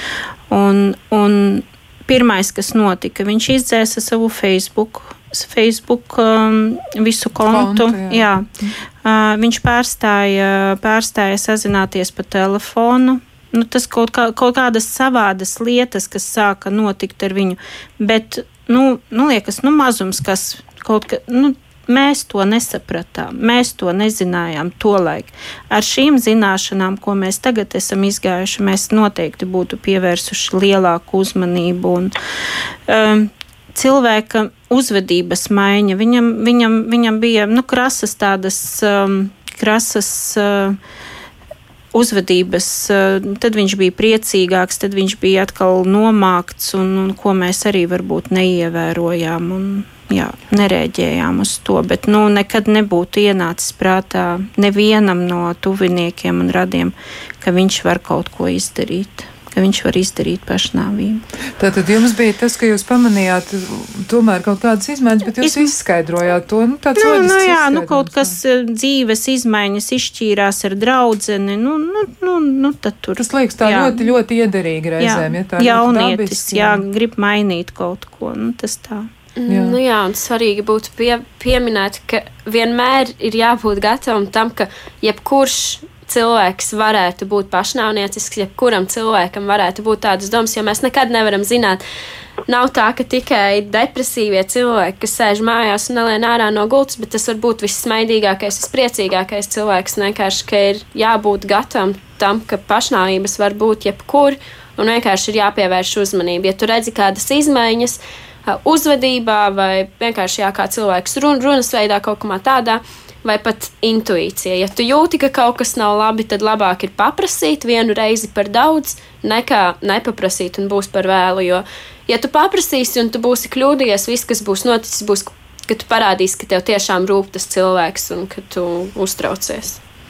Un, un pirmais, kas notika, viņš izdzēsa savu Facebook. Facebook um, visu kontu. kontu jā. Jā. Uh, viņš pārstāja, pārstāja sazināties pa telefonu nu, tas kaut, kā, kaut kādas savādas lietas, kas sāka notikt ar viņu. Bet, nu, nu liekas, nu, mazums, kas kaut kā. Nu, Mēs to nesapratām, mēs to nezinājām tolaik. Ar šīm zināšanām, ko mēs tagad esam izgājuši, mēs noteikti būtu pievērsuši lielāku uzmanību. Un, um, cilvēka uzvedības maiņa, viņam, viņam, viņam bija nu, krasas tādas, um, krasas. Uh, uzvedības, eh, tad viņš bija priecīgāks, tad viņš bija atkal nomākts, un, un ko mēs arī varbūt neievērojām. Un, jā, nereaģējām uz to, bet nu, nekad nebūtu ienācis prātā nevienam no tuviniekiem un radiem, ka viņš var kaut ko izdarīt. viņš var izdarīt pašnāvību. Tātad jums bija tas, ka jūs pamanījāt tomēr kaut kādas izmaiņas, bet jūs es... izskaidrojāt to. Nu, nu, nu, jā, nu, kaut kas eh, dzīves izmaiņas izšķīrās ar draudzeni. Nu, nu, nu, nu, tur, tas liekas tā jā. ļoti, ļoti iederīgi reizēm. Jā, ja tā jaunietis, dabiski, jā, grib mainīt kaut ko. Nu, tas tā. Jā. Nu jā, un svarīgi būtu pie, pieminēt, ka vienmēr ir jābūt gatavam tam, ka jebkurš cilvēks varētu būt pašnāvniecisks, jebkuram cilvēkam varētu būt tādas domas, jo mēs nekad nevaram zināt. Nav tā, ka tikai depresīvie cilvēki, kas sēž mājās un nelien ārā no gultas, bet tas var būt vissmaidīgākais, vispriecīgākais cilvēks. Vienkārši, ka ir jābūt gatavam tam, ka pašnāvības var būt jebkur, un vienkārši ir jāpievērš uzmanība. Ja tu redzi kādas izmaiņas, uzvedībā vai vienkārši jā, kā cilvēks run, runas veidā kaut kā tādā, vai pat intuīcija. Ja tu jūti, ka kaut kas nav labi, tad labāk ir paprasīt vienu reizi par daudz, nekā nepaprasīt un būs par vēlu. Jo, ja tu paprasīsi un tu būsi kļūdījies, viss, kas būs noticis, būs, ka tu parādīsi, ka tev tiešām rūp tas cilvēks un ka tu uztraucies.